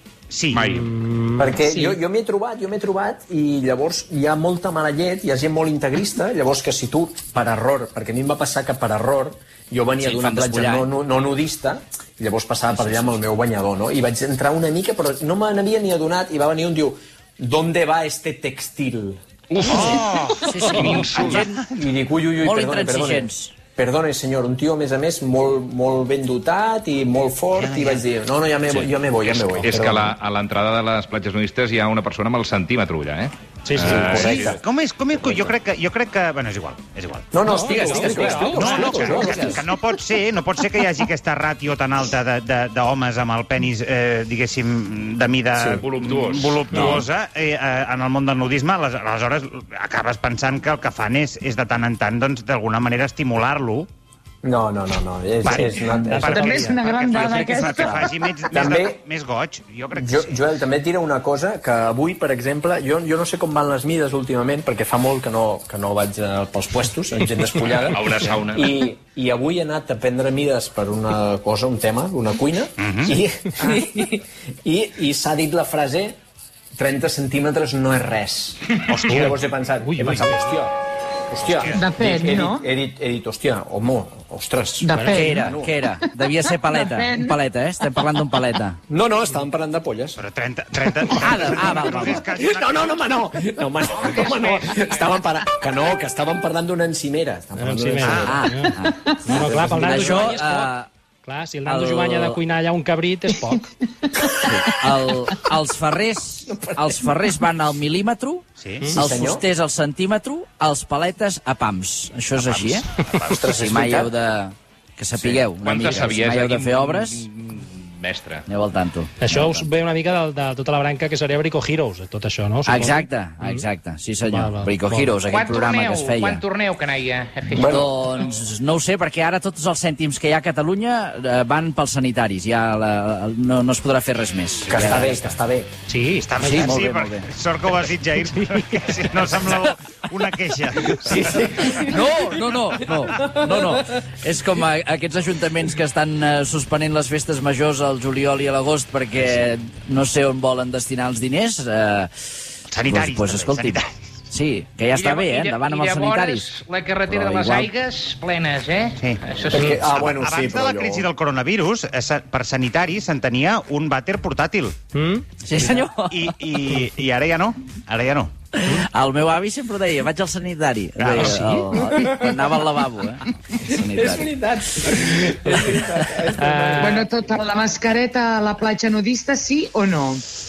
Sí. Mai. Perquè sí. jo, jo m'hi he trobat, jo m'hi he trobat, i llavors hi ha molta mala llet, hi ha gent molt integrista, llavors que si tu, per error, perquè a mi em va passar que per error, jo venia Sí, sí, d'una fan platja despullar. no, no, no nudista, i llavors passava per allà amb el meu banyador, no? I vaig entrar una mica, però no me n'havia ni adonat, i va venir un diu, ¿dónde va este textil? Uf, Sí, sí. quin insult. I dic, ui, ui, ui, Molt perdone, perdone. intransigents. Perdone, senyor, un tio, a més a més, molt, molt ben dotat i molt fort, i vaig dir, no, no, ja me, sí. jo me voy, ja és, me voy. és que perdone." la, a l'entrada de les platges nudistes hi ha una persona amb el centímetre allà, eh? Sí, sí. Ah, Sí, Correcte. com és, com és, jo crec que, jo crec que, bueno, és igual, és igual. No, no, explica, no, explica, no, explica. No, no, explica, que, no, que, que no pot ser, no pot ser que hi hagi aquesta ràtio tan alta de- de- d'homes amb el penis, eh, diguéssim, de mida Sí, voluptuós. voluptuosa eh, eh, en el món del nudisme. Ales- Aleshores, acabes pensant que el que fan és, és de tant en tant, doncs, d'alguna manera estimular-lo. No, no, no, no. És, Per- és, no és, perquè- També és una gran perquè dada, faci- aquesta. Perquè faci més, més, També- de, més goig, jo crec que jo, sí. Joel, també et diré una cosa, que avui, per exemple, jo, jo no sé com van les mides últimament, perquè fa molt que no, que no vaig eh, pels puestos, amb gent despullada. A una sauna. I, I avui he anat a prendre mides per una cosa, un tema, una cuina, i, i, i, i s'ha dit la frase 30 centímetres no és res. Hòstia. I llavors he pensat, ui, he pensat, hòstia, hòstia. De fet, he, dit- no? He dit, he dit, hòstia, homo, ostres. Què Depèn. era? Ah, Què era? Devia ser paleta. Depèn. Un paleta, eh? Estem parlant d'un paleta. No, no, estàvem parlant de polles. Però 30... 30 Ah, de- ah, val, val, És val. que Ui, jo- no, no, no, home, no. No, home, no, home, no. Estàvem para... Que no, que estàvem parlant d'una encimera. Estàvem parlant d'una encimera. Ah, ah. No, no, clar, pel Nando Això, Jovany és poc. eh, Clar, si el Nando el- Jovany ha de cuinar allà un cabrit, és poc. el, els, ferrers, els ferrers van al mil·límetre, Sí. els senyor. fusters al centímetre, els paletes a pams. Això és així, eh? Ostres, Si és mai veritat. heu de... Que sapigueu una mica. Quanta saviesa. Si mai heu de quin- fer obres, Mestre. aneu al tanto. Això us ve una mica de, de tota la branca que seria Brico Heroes, tot això, no? Suposo. Exacte, exacte, sí senyor. Val, val. Brico Val. Heroes, aquest programa que es feia. torneu, canalla? Bueno. Doncs no ho sé, perquè ara tots els cèntims que hi ha a Catalunya eh, van pels sanitaris. Ja la, no, no es podrà fer res més. Que està bé, que està bé. Sí, Està està bé, Sí, sí, molt bé, perquè- molt bé. Sort que ho has dit, Jair, perquè si no sembla una queixa. Sí, sí. No, no, no, no, no, no. És com a, aquests ajuntaments que estan eh, suspenent les festes majors al juliol i a l'agost perquè no sé on volen destinar els diners. Eh, Sanitaris, doncs, doncs, també, escolti, sanitaris. Sí, que ja està bé, eh? Endavant amb els sanitaris. la carretera Però de les igual- aigues plenes, eh? Sí. Això sí. Perquè, ah, bueno, Abans sí, de però la crisi del coronavirus, eh, sa- per sanitari s'entenia un vàter portàtil. Sí, senyor. I, i, I ara ja no, ara ja no. El meu avi sempre ho deia, vaig al sanitari. Ah, Deia, sí? El, el, anava al lavabo, eh? Al Sanitari. eh, Bueno, tota la mascareta a la platja nudista, sí o no?